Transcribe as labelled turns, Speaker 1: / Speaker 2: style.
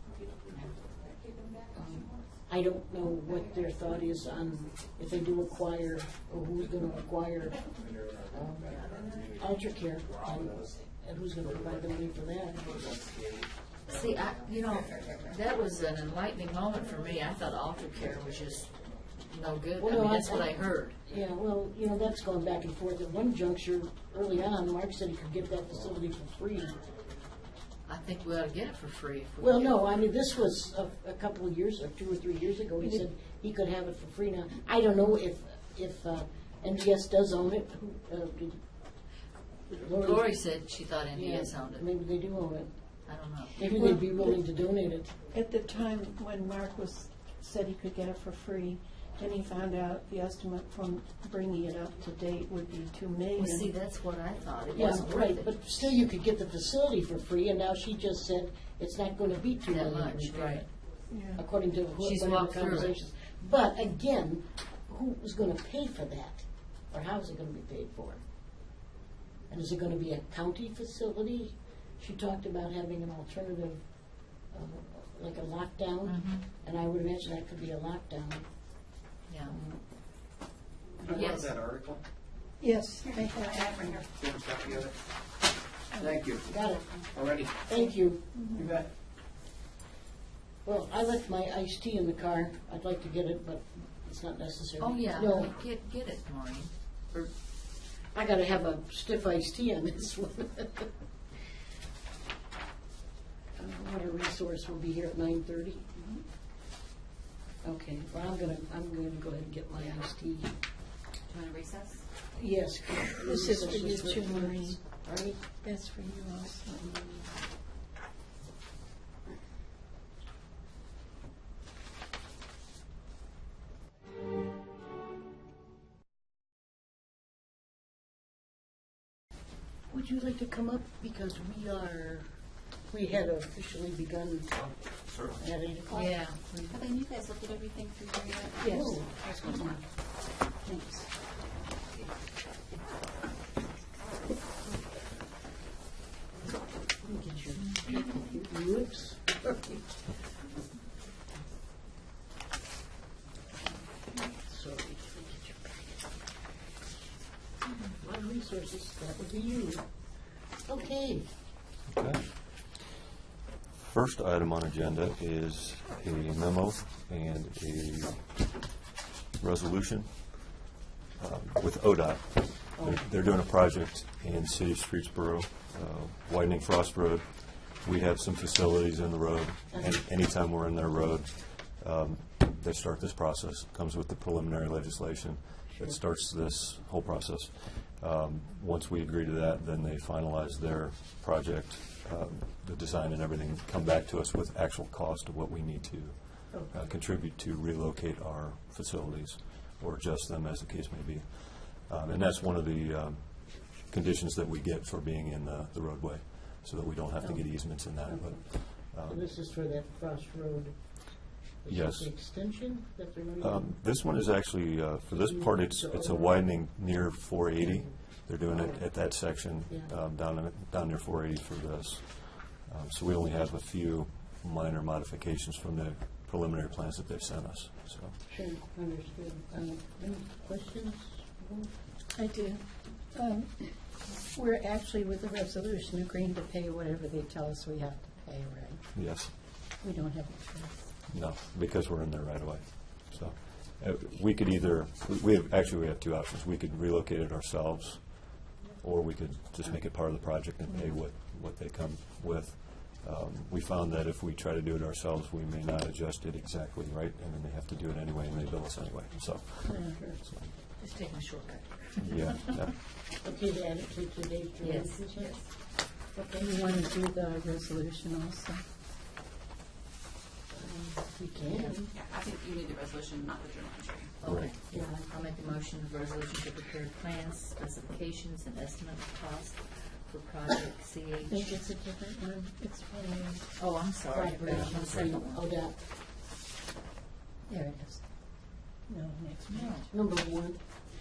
Speaker 1: I don't know what their thought is on if they do acquire, or who's gonna acquire, um, alter care, and and who's gonna provide the money for that.
Speaker 2: See, I, you know, that was an enlightening moment for me. I thought altar care was just no good. I
Speaker 1: Well,
Speaker 2: mean,
Speaker 1: I-
Speaker 2: that's what I heard.
Speaker 1: Yeah, well, you know, that's gone back and forth. At one juncture, early on, Mark said he could get that facility for free.
Speaker 2: I think we ought to get it for free. if we
Speaker 1: Well,
Speaker 2: can.
Speaker 1: no, I mean, this was a, a couple of years, or two or three years ago, he
Speaker 2: Mm-hmm.
Speaker 1: said he could have it for free now. I don't know if, if, uh, NGS does own it, who, uh, did. Lori-
Speaker 2: Lori said she thought
Speaker 1: Yeah,
Speaker 2: India sounded,
Speaker 1: Maybe they do own it.
Speaker 2: I don't know.
Speaker 1: Maybe they'd be willing to donate it.
Speaker 3: At the time when Mark was, said he could get it for free, then he found out the estimate from bringing it up to date would be two
Speaker 2: Well, see,
Speaker 3: million.
Speaker 2: that's what I thought. It
Speaker 1: Yeah,
Speaker 2: wasn't
Speaker 1: right,
Speaker 2: worth it.
Speaker 1: but still you could get the facility for free, and now she just said it's not gonna be too
Speaker 2: That much, right.
Speaker 3: Yeah.
Speaker 1: according to who-
Speaker 2: She's
Speaker 1: whatever
Speaker 2: walked through it.
Speaker 1: conversations. But again, who's gonna pay for that? Or how's it gonna be paid for? And is it gonna be a county facility? She talked about having an alternative, um, like a lockdown,
Speaker 2: Mhm.
Speaker 1: and I would imagine that could be a lockdown.
Speaker 2: Yeah.
Speaker 4: I love
Speaker 2: Yes.
Speaker 4: that article.
Speaker 3: Yes, I
Speaker 5: I
Speaker 3: have.
Speaker 5: have right here.
Speaker 4: Do you have a copy of it? Thank you.
Speaker 1: Got it,
Speaker 4: Already.
Speaker 1: thank you.
Speaker 4: You bet.
Speaker 1: Well, I left my iced tea in the car. I'd like to get it, but it's not necessary.
Speaker 2: Oh, yeah,
Speaker 1: No,
Speaker 2: get, get it, Maureen. Or-
Speaker 1: I gotta have a stiff iced tea on this one. Uh, Water resource will be here at nine thirty. Okay, well, I'm gonna, I'm gonna go ahead and get my iced tea.
Speaker 5: Do you want to recess?
Speaker 1: Yes.
Speaker 3: This is for you too, Maureen.
Speaker 1: All right.
Speaker 3: That's for you also.
Speaker 1: Would you like to come up? Because we are, we had officially begun
Speaker 4: Certainly.
Speaker 1: at eight o'clock.
Speaker 2: Yeah.
Speaker 5: Have any of you guys looked at everything through here yet?
Speaker 1: Yes.
Speaker 5: Thanks.
Speaker 1: Look at your- Whoops. Sorry. My resources, that would be you. Okay,
Speaker 6: Okay. First item on agenda is a memo and a resolution um, with ODOT. They're- They're doing a project in City of Streetsboro, uh, widening Frost Road. We have some facilities in the road, and anytime we're in their road, um, they start this process. Comes with the preliminary legislation that starts this whole process. Um, Once we agree to that, then they finalize their project, um, the design and everything, come back to us with actual cost of what we need to uh, contribute to relocate our facilities or adjust them as the case may be. Um, And that's one of the um, conditions that we get for being in the the roadway, so that we don't have to get easements in that, but
Speaker 1: so this is for that crossroad. which is
Speaker 6: Yes.
Speaker 1: the Extension that they're running?
Speaker 6: Um, This one is actually, uh, for this part, it's, it's a widening near 480. They're doing it at that section,
Speaker 1: Yeah.
Speaker 6: um, down, in- down near 480 for this. Um, So we only have a few minor modifications from the preliminary plans that they've sent us, so.
Speaker 1: Sure, understood. Uh, Any questions?
Speaker 3: I do. Um, We're actually with the resolution agreeing to pay whatever they tell us we have to pay, right?
Speaker 6: Yes,
Speaker 3: We don't have a choice.
Speaker 6: no, because we're in there right away. So uh, we could either, we- we have, actually, we have two options. We could relocate it ourselves, or we could just make it part of the project and pay what, what they come with. Um, We found that if we try to do it ourselves, we may not adjust it exactly right, and then they have to do it anyway, and they bill us anyway, so. so,
Speaker 2: Just take my shortcut.
Speaker 6: Yeah, yeah.
Speaker 1: Okay, to add it to today's.
Speaker 2: Yes,
Speaker 1: agenda,
Speaker 2: yes.
Speaker 1: Okay.
Speaker 3: Do you want to do the resolution also?
Speaker 1: Um, We can.
Speaker 5: Yeah, I think you need the resolution, not the journal entry.
Speaker 2: Okay.
Speaker 6: Right.
Speaker 2: Yeah, I'll make a motion of resolution to prepare plans, specifications, and estimate of cost for project
Speaker 3: I think
Speaker 2: CH.
Speaker 3: it's a different one. It's for,
Speaker 2: Oh, I'm sorry,
Speaker 1: Right. Oh,
Speaker 2: we're on the second one.
Speaker 1: ODOT,
Speaker 3: there it is. No, next one.
Speaker 2: No.
Speaker 1: number one.